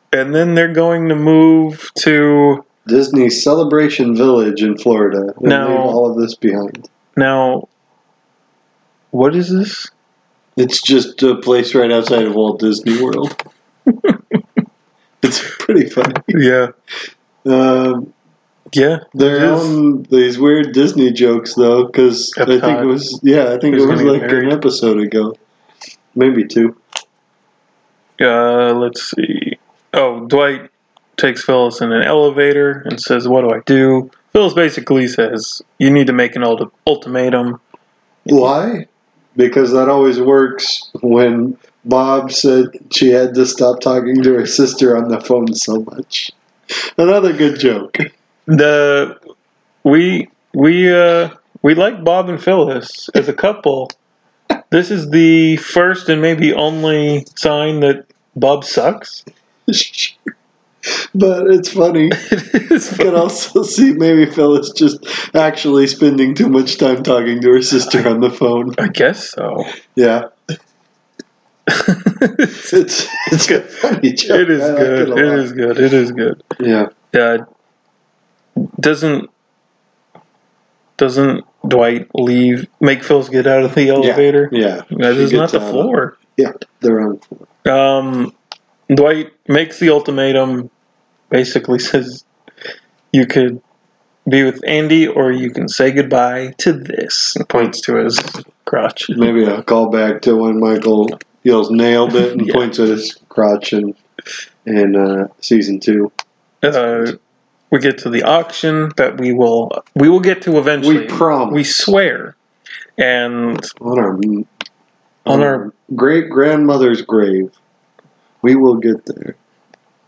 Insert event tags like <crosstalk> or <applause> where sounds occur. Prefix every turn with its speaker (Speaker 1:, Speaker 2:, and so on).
Speaker 1: And then they're going to move to
Speaker 2: Disney Celebration Village in Florida. And
Speaker 1: No.
Speaker 2: leave all of this behind.
Speaker 1: now. What is this?
Speaker 2: It's just a place right outside of Walt
Speaker 1: <laughs>
Speaker 2: Disney World. it's pretty funny.
Speaker 1: Yeah,
Speaker 2: Um,
Speaker 1: yeah.
Speaker 2: they're
Speaker 1: It is.
Speaker 2: on these weird Disney jokes though, because I think
Speaker 1: Epcot.
Speaker 2: it was yeah, I think
Speaker 1: Who's
Speaker 2: it was
Speaker 1: gonna get
Speaker 2: like an
Speaker 1: married?
Speaker 2: episode ago, maybe two.
Speaker 1: Uh, let's see. Oh, Dwight takes Phyllis in an elevator and says, "What do I do?" Phyllis basically says, "You need to make an ulti- ultimatum."
Speaker 2: Why? Because that always works when Bob said she had to stop talking to her sister on the phone so much. Another good joke. <laughs>
Speaker 1: the we we uh we like Bob and Phyllis as a couple. This is the first and maybe only sign that Bob sucks. <laughs>
Speaker 2: but it's funny.
Speaker 1: It's
Speaker 2: You can also <laughs> see maybe Phyllis just actually spending too much time talking to her sister on the phone.
Speaker 1: I guess so. <laughs>
Speaker 2: Yeah. It's it's good. Funny joke.
Speaker 1: It is
Speaker 2: I like
Speaker 1: good.
Speaker 2: a
Speaker 1: It
Speaker 2: lot.
Speaker 1: is good. It is good.
Speaker 2: Yeah.
Speaker 1: Yeah. Doesn't doesn't Dwight leave make Phyllis get out of the elevator?
Speaker 2: Yeah.
Speaker 1: That
Speaker 2: She
Speaker 1: is not
Speaker 2: gets
Speaker 1: the
Speaker 2: out of-
Speaker 1: floor.
Speaker 2: Yeah. They're on.
Speaker 1: Um, Dwight makes the ultimatum, basically says, "You could be with Andy, or you can say goodbye to this." And points to his crotch.
Speaker 2: Maybe a callback to when Michael yells "nailed it"
Speaker 1: <laughs>
Speaker 2: and
Speaker 1: Yeah.
Speaker 2: points at his crotch in in uh, season two.
Speaker 1: Uh, we get to the auction that we will we will get to eventually.
Speaker 2: We promise.
Speaker 1: We swear. And
Speaker 2: on our Um,
Speaker 1: on our,
Speaker 2: great grandmother's grave. We will get there.